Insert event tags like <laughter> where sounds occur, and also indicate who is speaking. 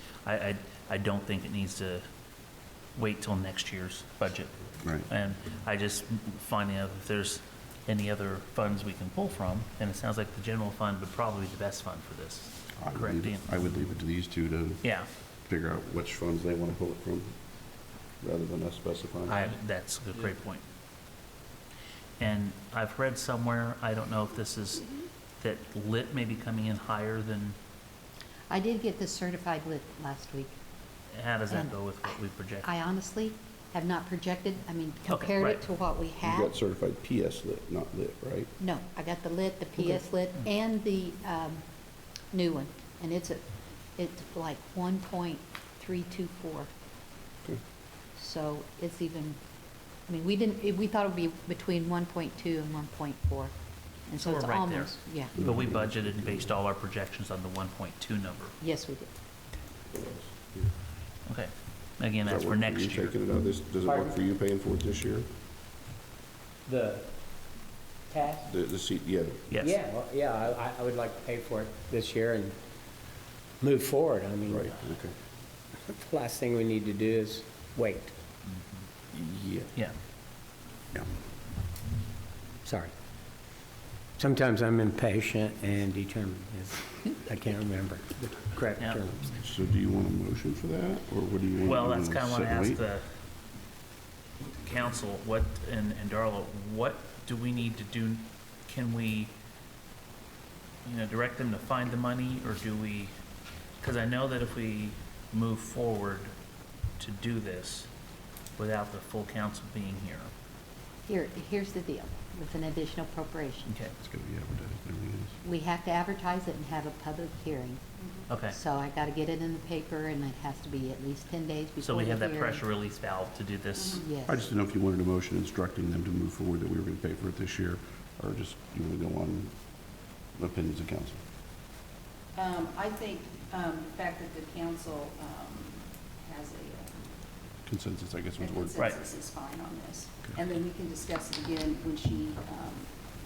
Speaker 1: I, I, I don't think it needs to wait till next year's budget.
Speaker 2: Right.
Speaker 1: And I just finding out if there's any other funds we can pull from, and it sounds like the general fund would probably be the best fund for this.
Speaker 2: I would
Speaker 1: Correct,
Speaker 2: leave it-
Speaker 1: Ian?
Speaker 2: I would leave it to these two to
Speaker 1: Yeah,
Speaker 2: figure out which funds they want to pull it from, rather than us specifying.
Speaker 1: I, that's a great point. And I've read somewhere, I don't know if this is, that lit may be coming in higher than,
Speaker 3: I did get the certified lit last week.
Speaker 1: how does that
Speaker 3: And
Speaker 1: go with what we project?
Speaker 3: I honestly have not projected, I mean, compared
Speaker 1: right.
Speaker 3: it to what we
Speaker 2: You
Speaker 3: have.
Speaker 2: got certified PS lit, not lit, right?
Speaker 3: No, I got the lit, the PS lit,
Speaker 1: Mm.
Speaker 3: and the um, new one, and it's a, it's like 1.324.
Speaker 2: Okay.
Speaker 3: So it's even, I mean, we didn't, it- we thought it would be between 1.2 and 1.4. And
Speaker 1: So
Speaker 3: so it's
Speaker 1: we're right there.
Speaker 3: almost, yeah,
Speaker 1: But we budgeted and based all our projections on the 1.2 number.
Speaker 3: yes, we did.
Speaker 1: Okay. Again,
Speaker 2: Does that
Speaker 1: that's for
Speaker 2: work
Speaker 1: next
Speaker 2: you
Speaker 1: year.
Speaker 2: Taking it out of this, does it work for you paying for it this year?
Speaker 4: The task?
Speaker 2: The, the seat, yeah,
Speaker 1: Yes.
Speaker 4: Yeah, well, yeah, I, I would like to pay for it this year and move forward. I mean,
Speaker 2: right, okay.
Speaker 4: the <laughs> last thing we need to do is wait.
Speaker 2: Yeah.
Speaker 1: Yeah.
Speaker 2: Yeah.
Speaker 4: Sorry. Sometimes I'm impatient and determined. and I can't remember the correct
Speaker 1: Yeah.
Speaker 4: terms.
Speaker 2: So do you want a motion for that, or what do you want?
Speaker 1: Well,
Speaker 2: you
Speaker 1: that's
Speaker 2: wanna
Speaker 1: kind of want to
Speaker 2: sit and
Speaker 1: ask
Speaker 2: wait?
Speaker 1: the council, what, and, and Darla, what do we need to do? Can we, you know, direct them to find the money or do we? Because I know that if we move forward to do this without the full council being here.
Speaker 3: Here, here's the deal with an additional appropriation.
Speaker 1: Okay.
Speaker 2: It's gonna be advertised, and everything else.
Speaker 3: We have to advertise it and have a public hearing.
Speaker 1: Okay.
Speaker 3: So I gotta get it in the paper, and it has to be at least ten days before.
Speaker 1: So we
Speaker 3: the
Speaker 1: have that
Speaker 3: hearing. Mm-hmm.
Speaker 1: pressure release valve to do this.
Speaker 2: I
Speaker 3: Yes.
Speaker 2: just didn't know if you wanted a motion instructing them to move forward that we were gonna pay for it this year, or just you wanna go on the opinions of council.
Speaker 5: Um, I think, um, the fact that the council, um, has a,
Speaker 2: Consensus, I guess
Speaker 5: uh, a
Speaker 2: was the word.
Speaker 1: Right.
Speaker 5: consensus is fine on this.
Speaker 2: Okay.
Speaker 5: And then we can discuss it again when she, um,